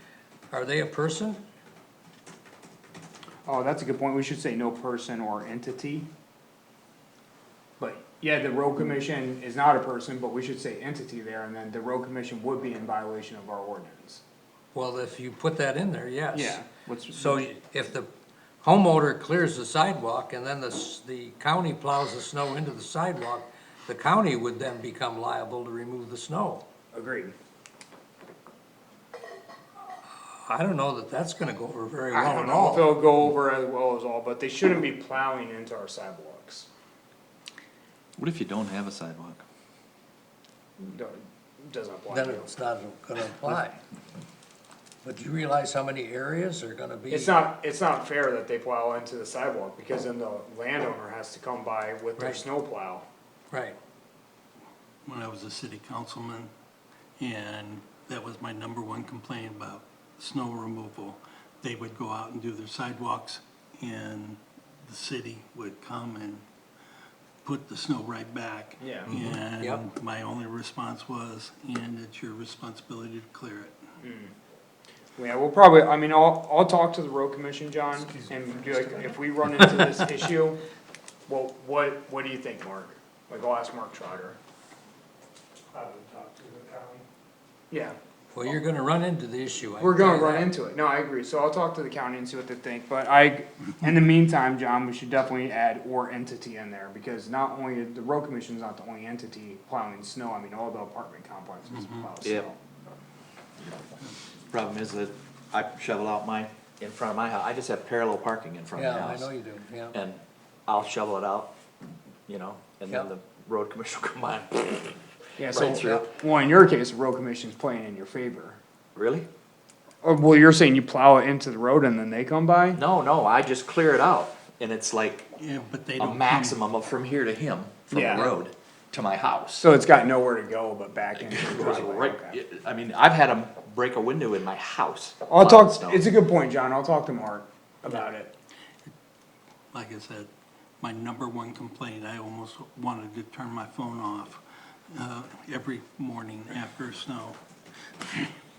are they a person? Oh, that's a good point, we should say no person or entity. But, yeah, the road commission is not a person, but we should say entity there, and then the road commission would be in violation of our ordinance. Well, if you put that in there, yes. Yeah, what's- So if the homeowner clears the sidewalk and then the, s- the county plows the snow into the sidewalk, the county would then become liable to remove the snow. Agreed. I don't know that that's gonna go over very well I at all. don't know if they'll go over as well as all, but they shouldn't be plowing into our sidewalks. What if you don't have a sidewalk? Don't- Doesn't apply then to it's not gonna apply. But do you realize how many areas are gonna be? It's not, it's not fair that they plow into the sidewalk, because then the landowner has to come by with their Right. snowplow. Right, when I was a city councilman, and that was my number one complaint about snow removal. They would go out and do their sidewalks, and the city would come and put the snow right back. Yeah. Mhm. And Yep. my only response was, and it's your responsibility to clear it. Yeah, we'll probably, I mean, I'll, I'll talk to the road commission, John, and be like, if we run into this issue, well, what, what do you think, Mark? Like, I'll ask Mark Trotter. I would talk to the county. Yeah, well, you're gonna run into the issue. I we're gonna tell you run that. into it. No, I agree. So I'll talk to the county and see what they think, but I, in the meantime, John, we should definitely add or entity in there, because not only, the road commission's not the only entity plowing snow, I mean, all the apartment complexes plow Yep. snow. Problem is that I shovel out my, in front of my house, I just have parallel parking in front of my Yeah, I house. know you do, yeah. And I'll shovel it out, you know, and then Yeah. the road commissioner will come by, Yeah, Right so, through. well, in your case, the road commission's playing in your favor. really? Or, Oh, well, you're saying you plow it into the road and then they come by? No, no, I just clear it out, and it's like Yeah, but they don't. a come- maximum of from here to him, from the Yeah. road to my house. So it's got nowhere to go but back into the Goes driveway, right- okay. I mean, I've had them break a window in my house. I'll Lots of talk, snow. it's a good point, John, I'll talk to Mark about it. Like I said, my number one complaint, I almost wanted to turn my phone off, uh, every morning after snow.